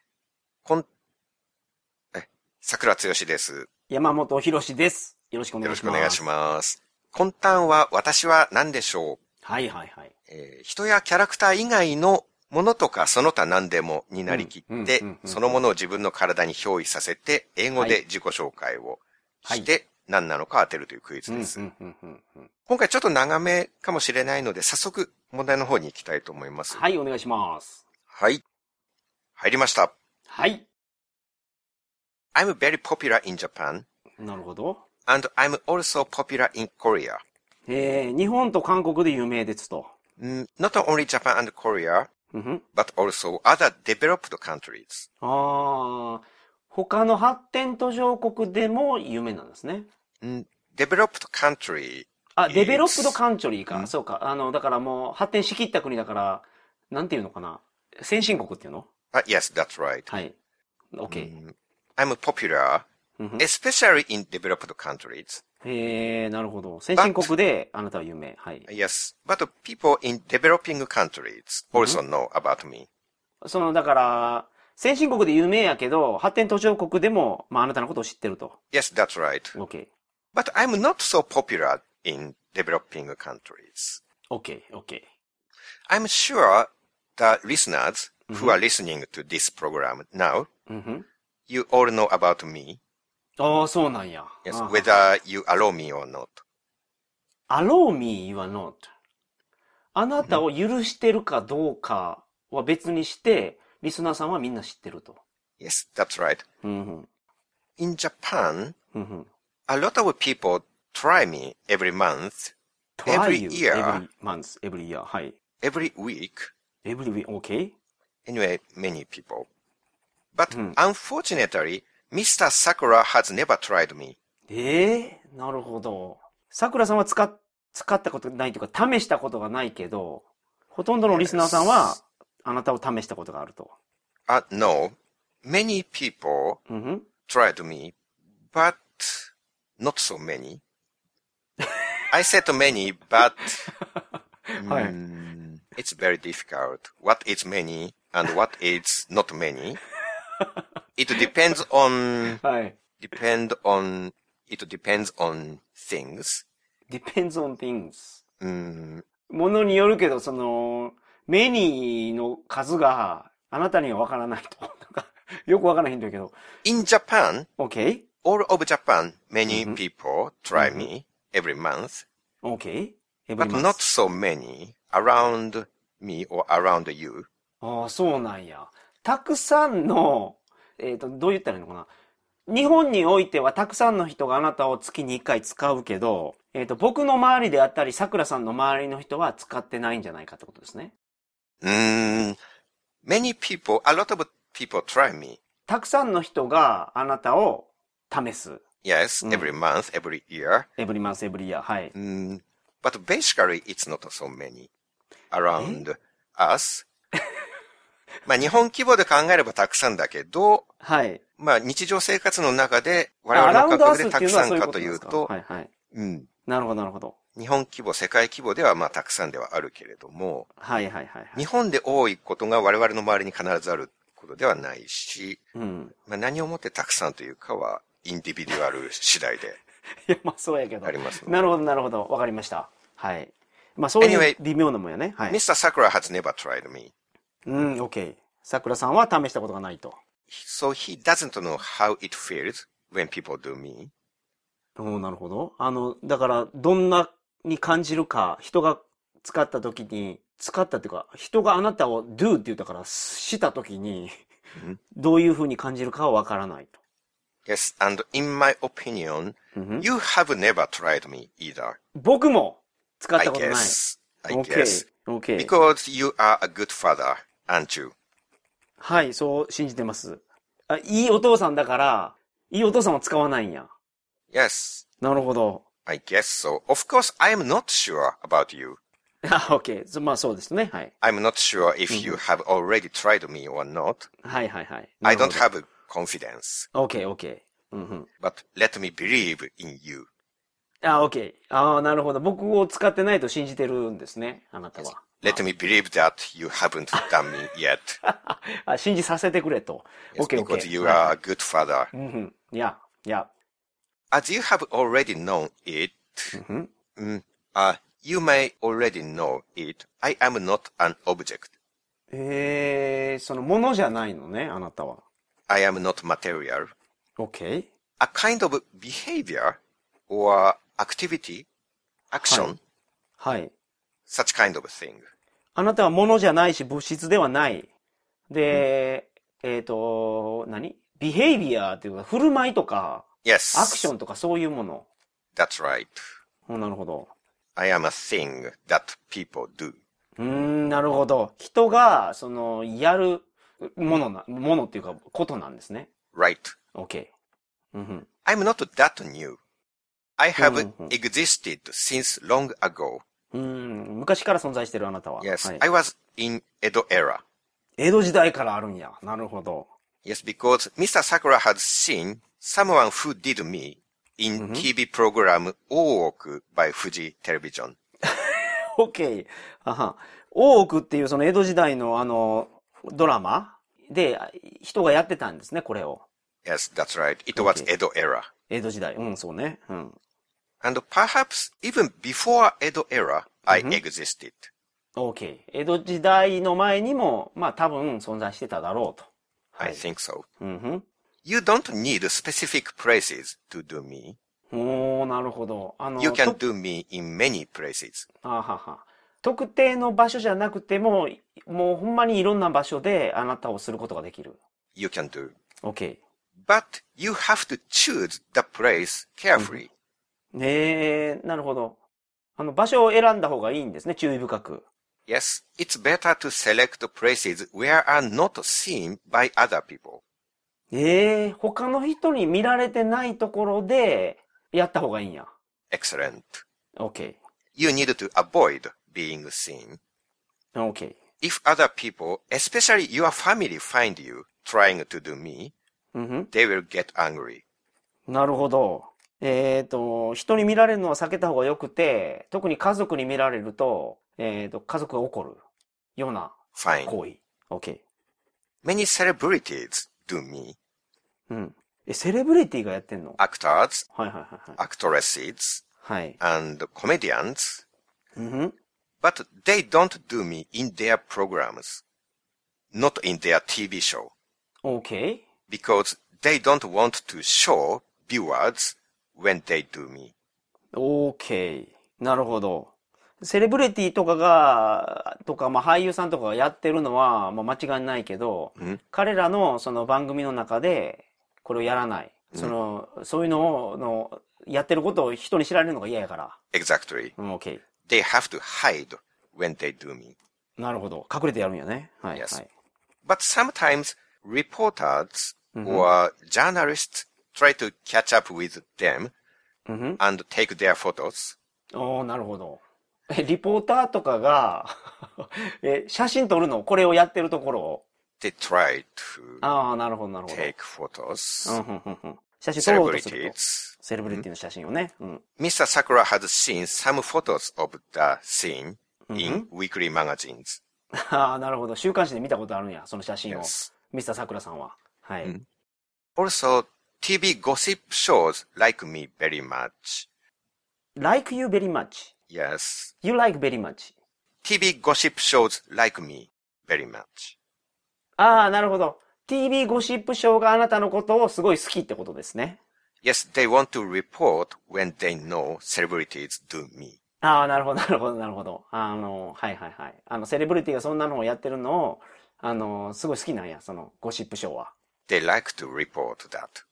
こん、え、桜つよしです。山本博史です。よろしくおよ願ろいししくまおす。願いします。混沌は私は何でしょうはいはいはい。えー人やキャラクター以外のものとかその他何でもになりきうっんうんうんてうん、そのものを自分の体に憑依させて、英語で自己紹介をして、何なのか当てるというクイズうんですう。んうんうんうん今回ちょっと長めかもしれないので、早速問題の方に行きたいと思います。はい、お願いします。はい。入りました。はい。 I'm very popular in Japan, なるほど。 and I'm also popular in Korea. えー、日本と韓国で有名ですと。 Mm, Not only Japan and Korea, うんふん but also other developed countries. あー、他の発展途上国でも有名なんですね。 Mm, Developed country あ、 Yes デベロップドカントリーうんか。そうか。あの、だからもう発展しきった国だから、なんていうのかな。先進国っていうの Uh, yes, that's right. はい。OK。 Mm, I'm popular, うんふん especially in developed countries. えー、なるほど。先進国であなたは有名。はい。 Yes, but people in developing countries also know about me. その、だから、先進国で有名やけど、発展途上国でも、まあ、あなたのことを知ってると。 Yes, that's right. OK。 But I'm not so popular in developing countries. OK。OK。 I'm sure the listeners who Mhm. are listening to this program now, うんふん。 you all know about me. ああ、そうなんや。 Yes, ああ whether you allow me or not. Allow me, you are not. あなたを許してるかどうかは別にして、リスナーさんはみんな知ってると。 Yes, that's right. うんふん。 In Japan, うんふん。 a lot of people try me every month, Every Try you year. every month, every year. はい。 every week. Every week, OK? Anyway, many people. But Hmm. unfortunately, Mr. Sakura has never tried me. ええなるほど。桜さんは使っ、使ったことないというか、試したことがないけど、ほとんどのリスナーさんは、あなたを試したことがあると。 Uh, no, many people うんふん tried me, but not so many. I said many, but Hi. mm, it's very difficult. What is many and what is not many? It depends on はい。 depend on it depends on things. depends on things. Mm, ものによるけど、その、メニーの数があなたにはわからないと。なんか、よくわからへんだけど。 in Japan, OK?OK?、 all of Japan, many Mhm. people try Mhm. me every month, OK? Every but month. not so many around me or around you. ああ、そうなんや。たくさんの、えっと、どう言ったらいいのかな。日本においてはたくさんの人があなたを月に1回使うけど、えっと、僕の周りであったり、さくらさんの周りの人は使ってないんじゃないかってことですね。 Mm, many people, a lot of people try me. たくさんの人があなたを試す。 Yes, Mm. every month, every year. エブリマンス、エブリヤー。はい。 Mm, but basically, it's not so many around us. まあ、日本規模で考えればたくさんだけど、はい。まあ、日常生活の中で、我あア々ラウのンド感アー覚スでってたくさんいうのはそういうかことといでうすか。とは、いはい。うん、なるほど、なるほど。日本規模、世界規模ではまあたくさんではあるけれども、はいはいはいはい。日本で多いことが我々の周りに必ずあることではないし、うん。まあ、何をもってたくさんというかは、インディビデュアル次第でいや、まあそうやけどあ。りますので。なるほど、なるほど。わかりました。はい。まあ、そういう Anyway 微妙なもんやね。はい。 Mr. Sakura has never tried me, うん、OK。桜さんは試したことがないと。 so he doesn't know how it feels when people do me. おーなるほど。あの、だから、どんなに感じるか、人が使った時に、使ったっていうか、人があなたを do って言ったから、した時にうん、どういう風に感じるかはわからないと。 Yes, and in my opinion, うんふん you have never tried me either. 僕も使っ I たことない。 guess. I guess. OK。OK。 Because you are a good father, aren't you? はい、そう信じてます。あ、いいお父さんだから、いいお父さんは使わないんや。 Yes. なるほど。 I guess so. Of course, I'm not sure about you. あ、OK。そまあそうですね。はい。 I'm not sure if you have already tried me or not. はいはいはい。 I don't have confidence, OK, OK. うんうん。 but let me believe in you. あ、OK。ああ、なるほど。僕を使ってないと信じてるんですね。あなたは。 Let me believe that you haven't done me yet. あ、信じさせてくれと。 Yes, OK, because OK. you are a good father. うんうん。いや、いや。 As Uh, you have already known it, うん。 mm, uh, you may already know it. I am not an object. えー、その、ものじゃないのね、あなたは。 I am not material. OK? A kind of behavior or activity, action, はい。 such kind of thing. あなたは物じゃないし物質ではない。で、えっ、と、何ビヘイビアっていうか、振る舞いとか、 Yes. アクションとかそういうもの。 That's right. うんなるほど。 I am a thing that people do. うーん、なるほど。人が、その、やるものな、ものっていうか、ことなんですね。 Right. OK。うんうん、 I'm not that new. I have Mhm. existed since long ago. うーん昔から存在してるあなたは。 Yes, はい I was in Edo era. 江戸時代からあるんや。なるほど。 Yes, because Mr. Sakura had seen someone who did me in TV program Owoku by Fuji Television. OK。あはん。大奥っていうその江戸時代のあの、ドラマで、人がやってたんですね、これを。 Yes, that's right. It was Okay. Edo era. 江戸時代。うん、そうね。うん。 And perhaps even before Edo era, I existed. OK。江戸時代の前にも、まあ多分存在してただろうと。は I い。 think so. うんふん。 You don't need specific places to do me. おー、なるほど。あの、 You can と do me in many places. あはは。特定の場所じゃなくても、もうほんまにいろんな場所であなたをすることができる。 You can do. OK。 But you have to choose the place carefully. えー、なるほど。あの、場所を選んだ方がいいんですね、注意深く。 Yes, it's better to select places where are not seen by other people. ええ他の人に見られてないところでやった方がいいんや。 Excellent. OK。 You need to avoid being seen. OK。 If other people, especially your family, find you trying to do me, うんふん they will get angry. なるほど。えっと、人に見られるのは避けた方が良くて、特に家族に見られると、えっと、家族が怒るような Fine. 行為。OK。 Many celebrities do me. うん。え、セレブリティがやってんの Actors, はいはいはいはい。 actresses, はい。 and comedians. うんふん But they don't do me in their programs. Not in their TV show. OK。 because they don't want to show viewers when they do me. OK。なるほど。セレブリティとかが、とか、まあ、俳優さんとかがやってるのは、まあ、間違いないけど、ん彼らのその番組の中で、これをやらない。その、そういうのを、の、やってることを人に知られるのが嫌やから。 Exactly. うん、OK。 They have to hide when they do me. なるほど。隠れてやるんやね。はい、 Yes. はい。 But sometimes reporters or journalists try to catch up with them うんふん and take their photos. おー、なるほど。え、リポーターとかが え、写真撮るのこれをやってるところを。 They try to ああ、なるほど、なるほど。 take photos. うん、うん、うん、うん。写真撮ろうとすると。 Celebrities. セレブリティの写真をね。うん。 Mr. Sakura has seen some photos of the scene in weekly magazines. ああ、なるほど。週刊誌で見たことあるんや、その写真を。 Yes. ミスターさくらさんは。はい。ん Also, TV gossip shows like me very much. like you very much. Yes. You like very much. TV gossip shows like me very much. ああ、なるほど。TV ゴシップショーがあなたのことをすごい好きってことですね。 Yes, they want to report when they know celebrities do me. ああ、なるほど、 なるほど、なるほど。あの、はいはいはい。あの、セレブリティがそんなのをやってるのを、あの、すごい好きなんや、その、ゴシップショーは。 They like to report that.